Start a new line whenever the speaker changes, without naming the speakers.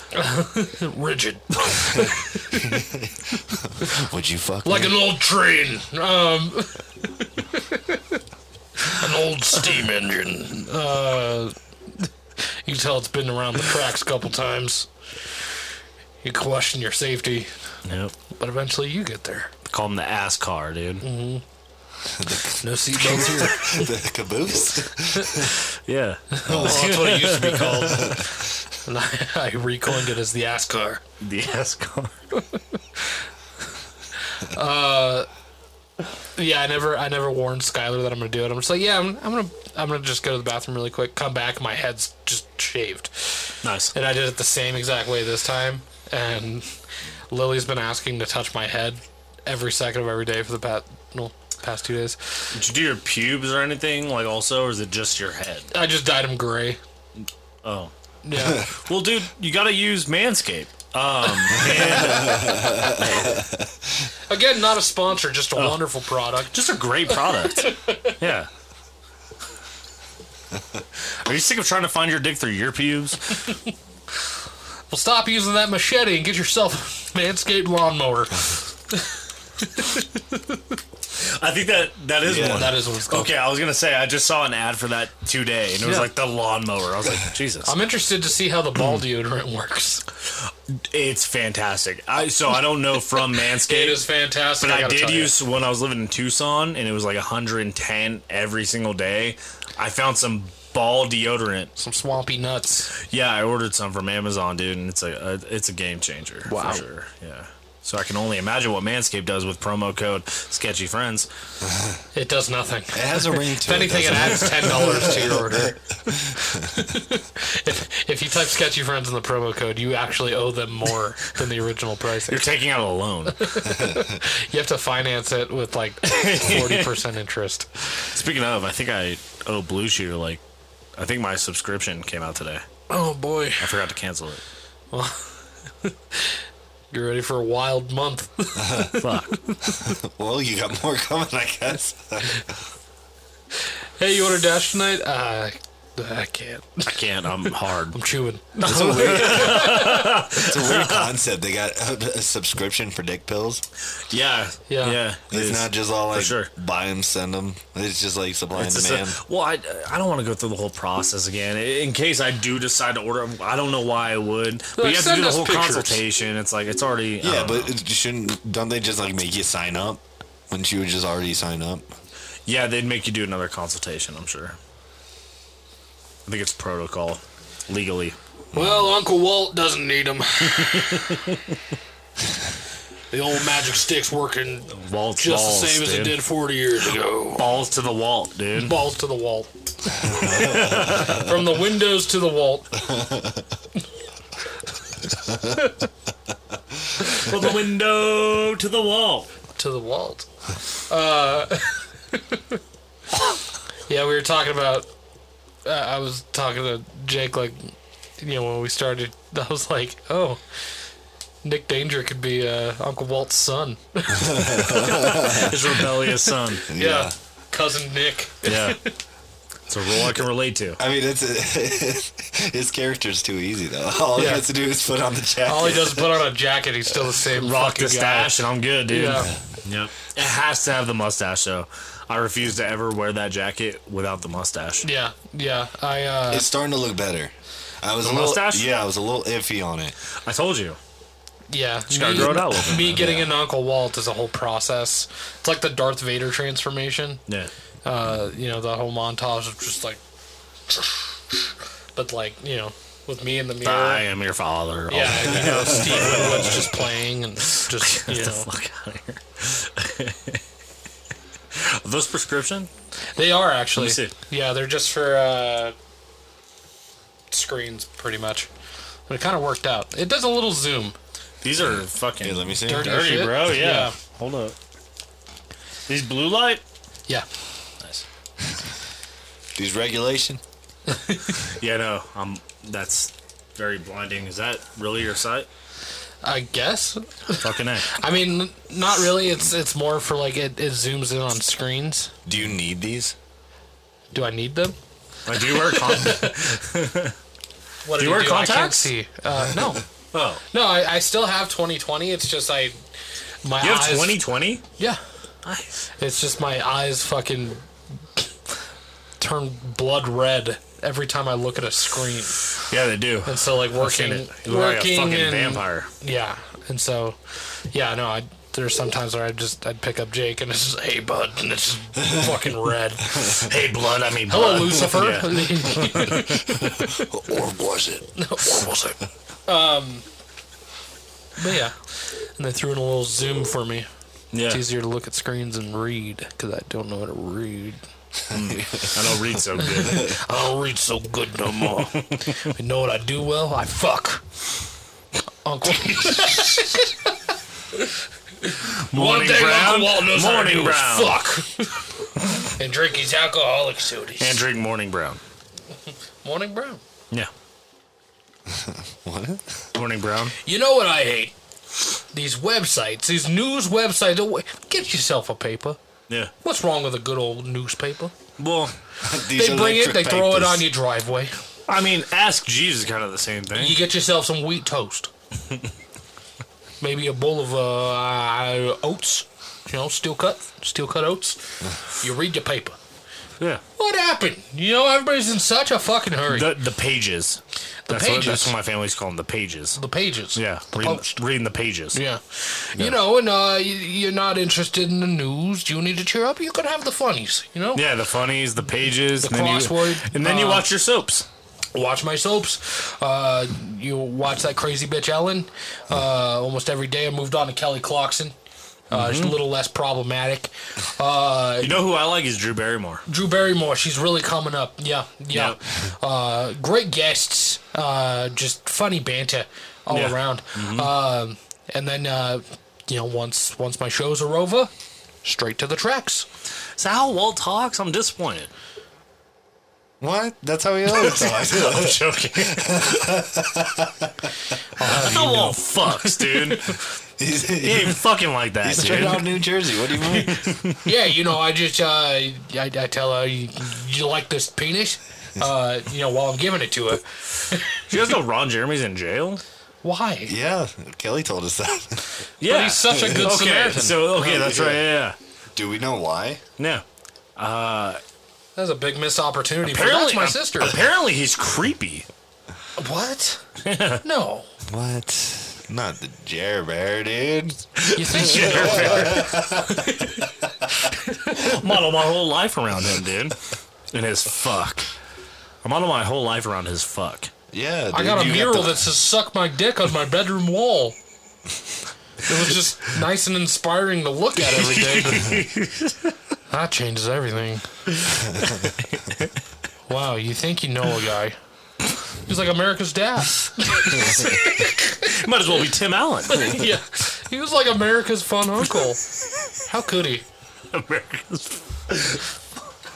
rigid
Would you fuck
like
me?
an old train um an old steam engine uh you can tell it's been around the tracks a couple times you question your safety
Nope.
but eventually you get there
Call him the ass car, dude.
no seatbelts here
the caboose?
Yeah.
oh, that's what it used to be called and I, I recoined it as the ass car
The ass car.
yeah, I never, I never warned Skylar that I'm gonna do it. I'm just like, yeah, I'm, I'm gonna, I'm gonna just go to the bathroom really quick, come back, my head's just shaved,
Nice.
and I did it the same exact way this time. And Lily's been asking to touch my head every second of every day for the past, well, past two days.
Did you do your pubes or anything? Like, also, or is it just your head?
I just dyed him gray.
Oh.
Yeah,
Well, dude, you gotta use Manscaped. Um,
again, not a sponsor, just a
Oh.
wonderful product.
just a great product. yeah. Are you sick of trying to find your dick through your pubes?
Well, stop using that machete and get yourself a manscaped lawnmower.
I think that that is
Yeah.
one.
That is what it's called.
Okay, I was gonna say I just saw an ad for that today, and it was
Yeah.
like the lawnmower. I was like, Jesus,
I'm interested to see how the ball
Mm.
deodorant works.
it's fantastic. I so I don't know from Manscaped.
It is fantastic.
But I,
gotta
did
tell ya.
use when I was living in Tucson, and it was like 110 every single day. I found some ball deodorant.
some swampy nuts.
Yeah, I ordered some from Amazon, dude, and it's a, a it's a game changer.
Wow.
For sure. Yeah. So I can only imagine what Manscaped does with promo code Sketchy Friends.
It does nothing.
It has a ring
If
to
anything,
it.
it
doesn't
adds ten dollars to your order. if, if you type "sketchy friends" in the promo code, you actually owe them more than the original pricing.
You're taking out a loan.
You have to finance it with like forty percent interest.
Speaking of, I think I owe Blue Chew like I think my subscription came out today.
Oh boy,
I forgot to cancel it.
you're ready for a wild month.
Fuck.
Well, you got more coming, I guess.
hey, you order dash tonight? Uh, I can't.
I can't. I'm hard.
I'm chewing.
It's a weird, it's a weird concept. They got uh, a subscription for dick pills.
Yeah.
Yeah.
Yeah. it
It's
is.
not just all like
sure.
buy them, send them. It's just like supply and
It's just
demand.
a- well, I, I don't want to go through the whole process again. In case I do decide to order, I don't know why I would. But you have to
send
do the
us
whole
pictures.
consultation. It's like it's already. I
yeah,
don't know.
but it shouldn't don't they just like make you sign up? Wouldn't you just already sign up?
Yeah, they'd make you do another consultation, I'm sure. I think it's protocol legally.
Well, Uncle Walt doesn't need them. the old magic stick's working
Walt's
just
balls,
the same as it
dude.
did forty years ago.
Balls to the Walt, dude.
balls to the wall. From the windows to the wall.
From the window to the wall.
To the wall. Uh, yeah, we were talking about. Uh, I was talking to Jake, like, you know, when we started, I was like, oh, Nick Danger could be uh, Uncle Walt's son.
His rebellious son.
Yeah.
Cousin Nick.
Yeah. It's a role I can relate to.
I mean, it's his character's too easy though. All he
Yeah.
has to do is put on the jacket.
All he does is put on a jacket. He's still the same
Rock
fucking
the stash, and I'm good, dude.
Yeah.
Yep. It has to have the mustache, though. I refuse to ever wear that jacket without the mustache.
guy. Yeah, yeah. I uh,
It's starting to look better. I was a little,
mustache?
yeah, I was a little iffy on it.
I told you.
yeah.
gotta
me-
grow it out a little bit.
Me getting into Uncle Walt is a whole process. It's like the Darth Vader transformation.
Yeah.
Uh, you know, the whole montage of just like, but like you know, with me in the mirror.
I am your father.
Yeah, you know, Steve Winwood's just playing and just
Oh, Get
you
the
know.
fuck out of here. Are those prescription?
They are actually.
Let me see.
Yeah, they're just for uh, screens, pretty much. But it kind of worked out. It does a little zoom.
These are fucking
Here, let me see.
Dirty.
dirty,
Shit.
bro. Yeah.
Yeah.
Hold up. These blue light?
Yeah.
Nice.
These regulation.
Yeah, no. Um, that's very blinding. Is that really your sight?
I guess.
Fucking A.
I mean, n- not really. It's it's more for like it, it zooms in on screens.
Do you need these?
Do I need them?
I do wear contacts.
What
Do you wear
I can't
contacts?
see. Uh, no,
Oh.
no. I, I still have 2020. It's just I my
You have
eyes.
2020?
Yeah.
Nice.
It's just my eyes fucking turn blood red every time I look at a screen.
Yeah, they do.
And so like
I've seen
working,
it. You look like a
working
fucking
and-
vampire.
Yeah, and so, yeah, no, I there's sometimes where I just I'd pick up Jake and it's just hey bud and it's just fucking red.
Hey, blood, I mean
Hello
blood.
Lucifer.
Yeah.
Or was it?
Um, but yeah, and they threw in a little zoom for me.
Yeah.
It's easier to look at screens and read because I don't know how to read.
I don't read so good.
I don't read so good no more. you know what I do well? I fuck. Uncle. One
Morning
day
brown.
Uncle Walt knows how to
Morning
do is
brown.
Fuck. and drink his alcoholic sodas.
and drink morning brown.
Morning brown.
Yeah.
What?
Morning brown.
You know what I hate? These websites, these news websites. Oh, wait, Get yourself a paper.
Yeah.
What's wrong with a good old newspaper?
Well,
These
They bring it,
electric
they throw it
papers.
on your driveway.
I mean, ask Jesus kind of the same thing.
You get yourself some wheat toast. Maybe a bowl of uh, oats. You know, steel cut, steel cut oats. You read your paper.
Yeah.
What happened? You know, everybody's in such a fucking hurry.
The, the pages.
The
that's What, that's
pages.
what my family's calling the pages.
the pages.
Yeah.
The
reading,
post.
reading the pages.
Yeah. You know, and uh, y- you're not interested in the news. You need to cheer up. You can have the funnies, you know?
Yeah, the funnies, the pages,
The
and then
crossword,
You, and then you
uh,
watch your soaps.
Watch my soaps. Uh, you watch that crazy bitch Ellen. Uh, almost every day I moved on to Kelly Clarkson. Uh, She's a
Mm-hmm.
little less problematic. Uh,
You know who I like is Drew Barrymore.
Drew Barrymore, she's really coming up. Yeah, yeah.
Yep.
Uh, great guests. Uh, just funny banter all
Yeah.
around. Um, and then, uh, you know, once once my shows are over, straight to the tracks.
Is that how Walt talks? I'm disappointed.
What? That's how he always talks.
I'm joking. That's how Walt fucks, dude.
He's,
He ain't fucking like that,
he's straight
dude.
out of New Jersey. What do you mean?
Yeah, you know, I just uh, I, I tell her, you, you like this penis? Uh, you know, while I'm giving it to her.
You guys know Ron Jeremy's in jail?
Why?
yeah, Kelly told us that.
Yeah.
he's such a good
okay,
Samaritan.
So okay, that's right. Yeah.
Do we know why?
yeah.
That was a big missed opportunity.
No. Apparently,
Apparently, my sister.
Apparently, he's creepy.
what? no.
What? Not the Jer Bear, dude.
You think she
model my whole life around him, dude. And his fuck. I model my whole life around his fuck.
Yeah, dude,
I got a
you
mural
the-
that says "suck my dick" on my bedroom wall. It was just nice and inspiring to look at every day. that changes everything. wow, you think you know a guy? He's like America's dad.
Might as well be Tim Allen.
yeah, he was like America's fun uncle. How could he?
America's